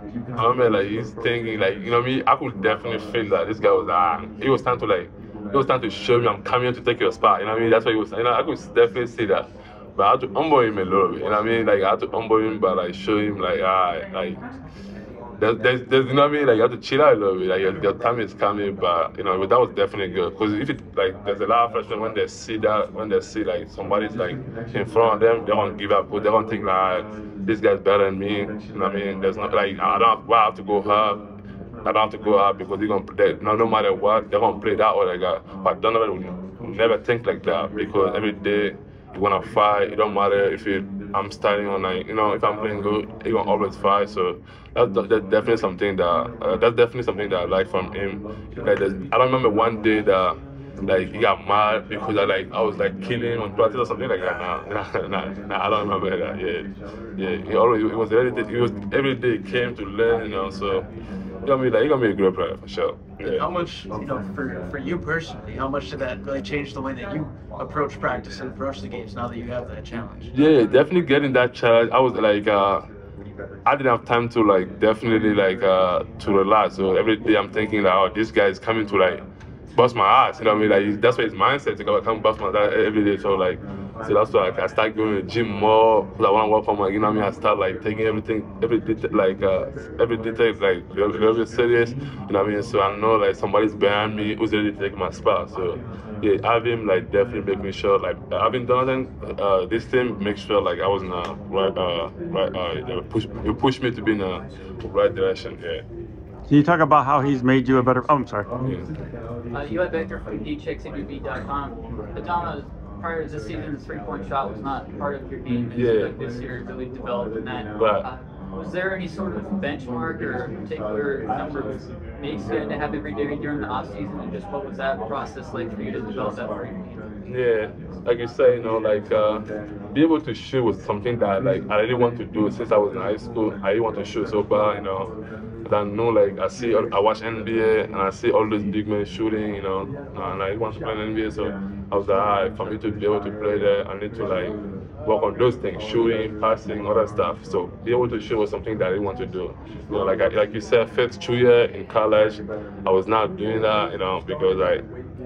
I remember like he's thinking like you know me, I could definitely feel that this guy was ah he was trying to like he was trying to show me I'm coming to take your spot, you know what I mean? That's what he was you know, I could definitely see that. But I had to humble him a little bit, what I mean? Like I had to humble him by like show him like ah like there's, there's, there's, you know what I mean? Like, you have to chill out a little bit. Like, your, your time is coming, but, you know, but that was definitely good. Because if it, like, there's a lot of freshmen when they see that, when they see, like, somebody's, like, in front of them, they won't give up. They don't think, like, this guy's better than me. You know what I mean? There's not, like, I don't well, I have to go hard. I don't have to go hard because they're to play, no, no matter what, they're to play that other guy. But Donovan would never think like that because every day, you wanna fight. It don't matter if it, I'm starting on like you know if I'm playing good, he gonna always fight. So that's, that's definitely something that uh, that's definitely something that I like from him. Like I don't remember one day that like he got mad because I like I was like killing on practice or something like that. Nah, nah, nah, nah I don't remember that. Yeah, yeah. He always it was every day. He was every day he came to learn. You know, so he gonna be like he gonna be a great player for sure. Yeah. How much, you know, for, for you personally, how much did that really change the way that you approach practice and approach the games now that you have that challenge? Yeah, definitely getting that challenge. I was like, uh, I didn't have time to like definitely like uh, to relax. So every day I'm thinking like, oh, this guy is coming to like bust my ass. You know what I mean? Like that's what his mindset to go come bust my ass every day. So like, so that's why like, I start going to the gym more. Cause I want to work on my, you know what I mean? I start like taking everything, every detail, like uh, every detail like very, serious. You know what I mean? So I know like somebody's behind me who's ready to take my spot. So yeah, having like definitely make me sure like having done uh, this team make sure like I was in the right, uh, right, uh, push, it pushed me to be in the right direction. Yeah. Can you talk about how he's made you a better? Oh, I'm sorry. yeah. Uh, you had Victor from DChecksMUV.com. Adama, prior to this season, the three-point shot was not part of your game. And Yeah. like this year, really developed in that. Right. Uh, was there any sort of benchmark or particular number of makes you had to have every day during the off-season, and just what was that process like for you to develop that for? Yeah, like you say, you know, like uh, be able to shoot was something that like I really want to do since I was in high school. I really want to shoot so bad, you know. I know, like I see, I watch NBA and I see all those big men shooting, you know, and I want to play in NBA. So I was like, for me to be able to play there, I need to like work on those things, shooting, passing, other stuff. So be able to shoot was something that I want to do. You know, like I, like you said, first two year in college, I was not doing that, you know, because like